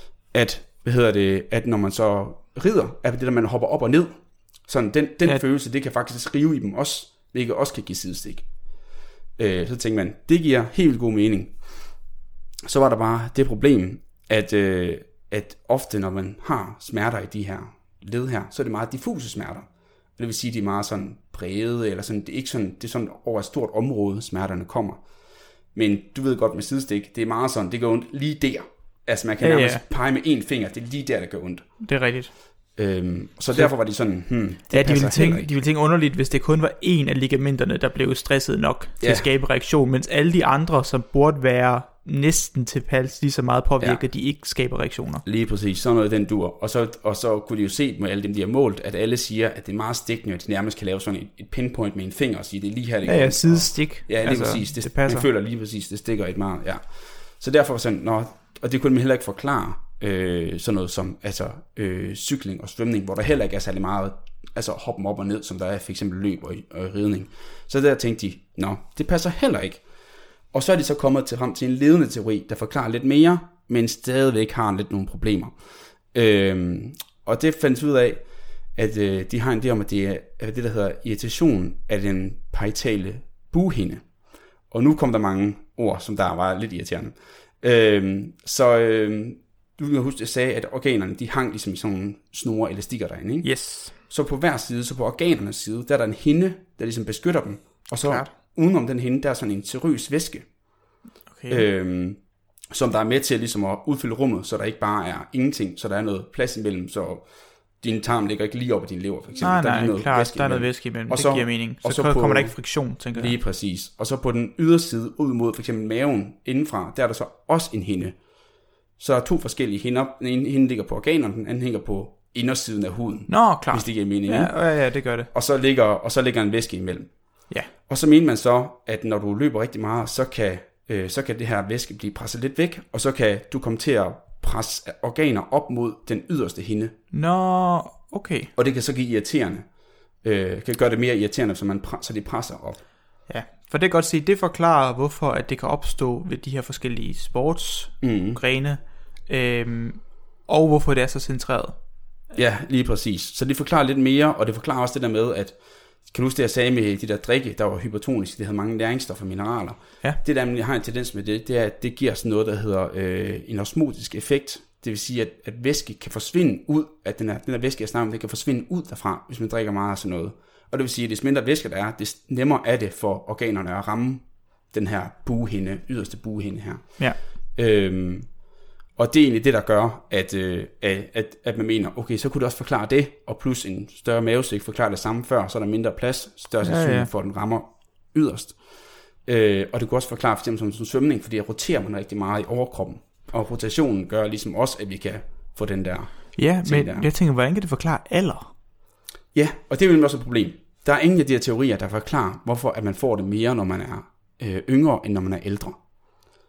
at, hvad hedder det, at når man så rider, at det der, man hopper op og ned, sådan den, den Ja. ja. følelse, det kan faktisk skrive i dem også, hvilket også kan give sidestik. Øh, så tænkte man, det giver helt vildt god mening. Så var der bare det problem, at, øh, at ofte når man har smerter i de her led her, så er det meget diffuse smerter. Og det vil sige, at de er meget sådan brede, eller sådan, det er ikke sådan, det er sådan over et stort område, smerterne kommer. Men du ved godt med sidestik, det er meget sådan, det gør ondt lige der. Altså man kan Ja, ja. nærmest pege med én finger, det er lige der, det gør ondt. Det er rigtigt. Øhm, så, derfor var de sådan, hmm, det Ja, de passer ville, tænke, heller de ville tænke underligt, hvis det kun var en af ligamenterne, der blev stresset nok til Ja. at skabe reaktion, mens alle de andre, som burde være næsten tilpas lige så meget påvirket, ja. at de ikke skaber reaktioner. Lige præcis, sådan noget i den dur. Og så, og så kunne de jo se med alle dem, de har målt, at alle siger, at det er meget stikkende, at de nærmest kan lave sådan et, et pinpoint med en finger og sige, det er lige her, det Ja, går. ja, Og- sidestik. Ja, lige altså, præcis. Det, det det passer. Man føler lige præcis, det stikker et meget, ja. Så derfor sådan, nå, og det kunne man heller ikke forklare, øh, sådan noget som altså, øh, cykling og svømning, hvor der heller ikke er særlig meget altså hoppen op og ned, som der er for eksempel løb og, og ridning. Så der tænkte de, nå, det passer heller ikke. Og så er de så kommet til, frem til en ledende teori, der forklarer lidt mere, men stadigvæk har lidt nogle problemer. Øhm, og det fandt ud af, at øh, de har en idé om, at det er at det, der hedder irritation af den parietale buhinde. Og nu kom der mange ord, som der var lidt irriterende. Øhm, så øhm, du kan huske, at jeg sagde, at organerne de hang ligesom i sådan nogle snore elastikker derinde. Ikke? Yes. Så på hver side, så på organernes side, der er der en hinde, der ligesom beskytter dem. Og så Klart. Klart. udenom den hinde, der er sådan en serøs væske, Okay. Øh, øhm, som der er med til ligesom at udfylde rummet, så der ikke bare er ingenting, så der er noget plads imellem, så din tarm ligger ikke lige op ad din lever, for eksempel. nej, der er nej, lige noget klart. væske Der er noget imellem. væske imellem. Og det så- giver mening. Så, og så så kommer på- der ikke friktion, tænker jeg. Lige præcis. Og så på den yderside, ud mod for eksempel maven indenfra, der er der så også en hinde. Så der er to forskellige hinder. Den ene hinde ligger på organerne, den anden hænger på indersiden af huden, Nå, klart. hvis det giver mening. Ja, Ja. ja, ja, det gør det. Og, så ligger, og så ligger en væske imellem. Ja. Og så mener man så, at når du løber rigtig meget, så kan, øh, så kan det her væske blive presset lidt væk, og så kan du komme til at presse organer op mod den yderste hinde. Nå, okay. Og det kan så give irriterende. Øh, kan gøre det mere irriterende, så, man, pre- så de presser op. Ja, for det kan godt sige, det forklarer, hvorfor at det kan opstå ved de her forskellige Mhm. sportsgrene, mm. øhm, og hvorfor det er så centreret. Ja, lige præcis. Så det forklarer lidt mere, og det forklarer også det der med, at kan du huske det, jeg sagde med de der drikke, der var hypertoniske, det havde mange næringsstoffer og mineraler. Ja. Det der, man har en tendens med det, det er, at det giver sådan noget, der hedder øh, en osmotisk effekt. Det vil sige, at, at væske kan forsvinde ud, at den her, den her væske, jeg snakker om, det kan forsvinde ud derfra, hvis man drikker meget af sådan noget. Og det vil sige, at des mindre væske der er, des nemmere er det for organerne at ramme den her buhinde, yderste buhinde her. Ja, Øhm, og det er egentlig det, der gør, at, øh, at, at- at man mener, okay, så kunne det også forklare det, og plus en større mavesæk forklarer det samme før, så er der mindre plads, større sandsynlighed ja, ja. ja. for, at den rammer yderst. Øh, og det kunne også forklare for eksempel som, som svømning, fordi jeg roterer man rigtig meget i overkroppen. Og rotationen gør ligesom også, at vi kan få den der... ja men der. jeg tænker, hvordan kan det forklare alder? Ja, og det er jo nemlig også et problem. Der er ingen af de her teorier, der forklarer, hvorfor at man får det mere, når man er øh, yngre, end når man er ældre.